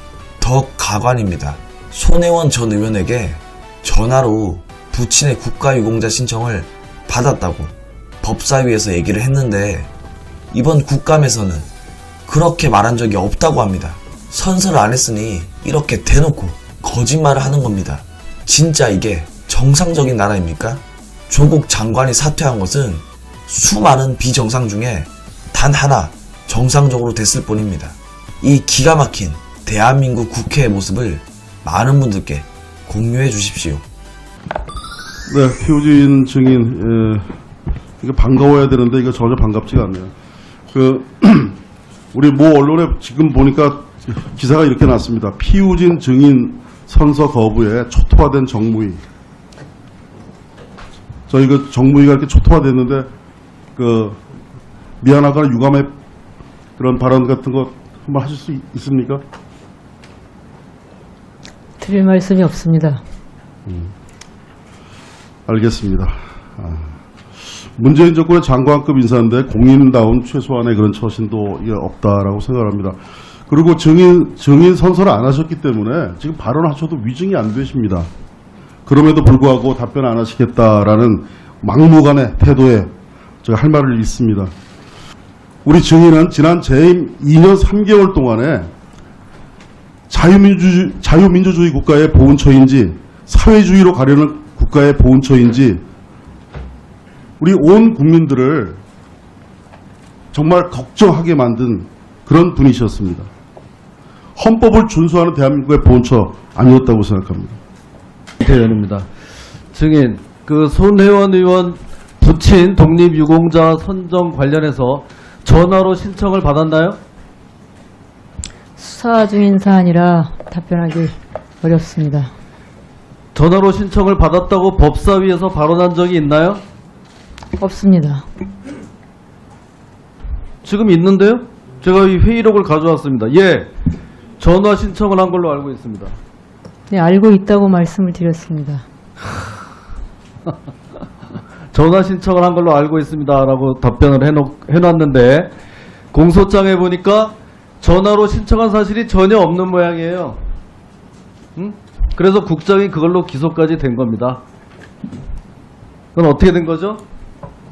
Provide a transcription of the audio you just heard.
더 가관입니다. 손혜원 전 의원에게 전화로 부친의 국가유공자 신청을 받았다고 법사위에서 얘기를 했는데 이번 국감에서는 그렇게 말한 적이 없다고 합니다. 선서를 안 했으니 이렇게 대놓고 거짓말을 하는 겁니다. 진짜 이게 정상적인 나라입니까? 조국 장관이 사퇴한 것은 수많은 비정상 중에 단 하나 정상적으로 됐을 뿐입니다. 이 기가 막힌 대한민국 국회의 모습을 많은 분들께 공유해 주십시오. 네, 피우진 증인, 예, 이거 반가워야 되는데 이거 전혀 반갑지가 않네요. 그, 우리 모 언론에 지금 보니까 기사가 이렇게 났습니다. 피우진 증인 선서 거부에 초토화된 정무위. 저희 그 정무위가 이렇게 초토화됐는데, 그, 미안하거나 유감의 그런 발언 같은 거 한번 하실 수 있- 있습니까? 드릴 말씀이 없습니다. 알겠습니다. 아, 문재인 정권의 장관급 인사인데 공인다운 최소한의 그런 처신도 없다라고 생각합니다. 그리고 증인 증인 선서를 안 하셨기 때문에 지금 발언하셔도 위증이 안 되십니다. 그럼에도 불구하고 답변 안 하시겠다라는 막무가내 태도에 제가 할 말을 있습니다. 우리 증인은 지난 재임 2년 3개월 동안에 자유민주, 자유민주주의 국가의 보훈처인지 사회주의로 가려는 국가의 보훈처인지 우리 온 국민들을 정말 걱정하게 만든 그런 분이셨습니다. 헌법을 준수하는 대한민국의 보훈처 아니었다고 생각합니다. 대변입니다. 증인, 그 손혜원 의원 부친 독립유공자 선정 관련해서 전화로 신청을 받았나요? 수사 중인 사안이라 답변하기 어렵습니다. 전화로 신청을 받았다고 법사위에서 발언한 적이 있나요? 없습니다. 지금 있는데요? 제가 이 회의록을 가져왔습니다. 예. 전화 신청을 한 걸로 알고 있습니다. 네, 알고 있다고 말씀을 드렸습니다. 전화 신청을 한 걸로 알고 있습니다라고 답변을 해놓, 해놨는데 공소장에 보니까 전화로 신청한 사실이 전혀 없는 모양이에요. 응? 그래서 국장이 그걸로 기소까지 된 겁니다. 그건 어떻게 된 거죠?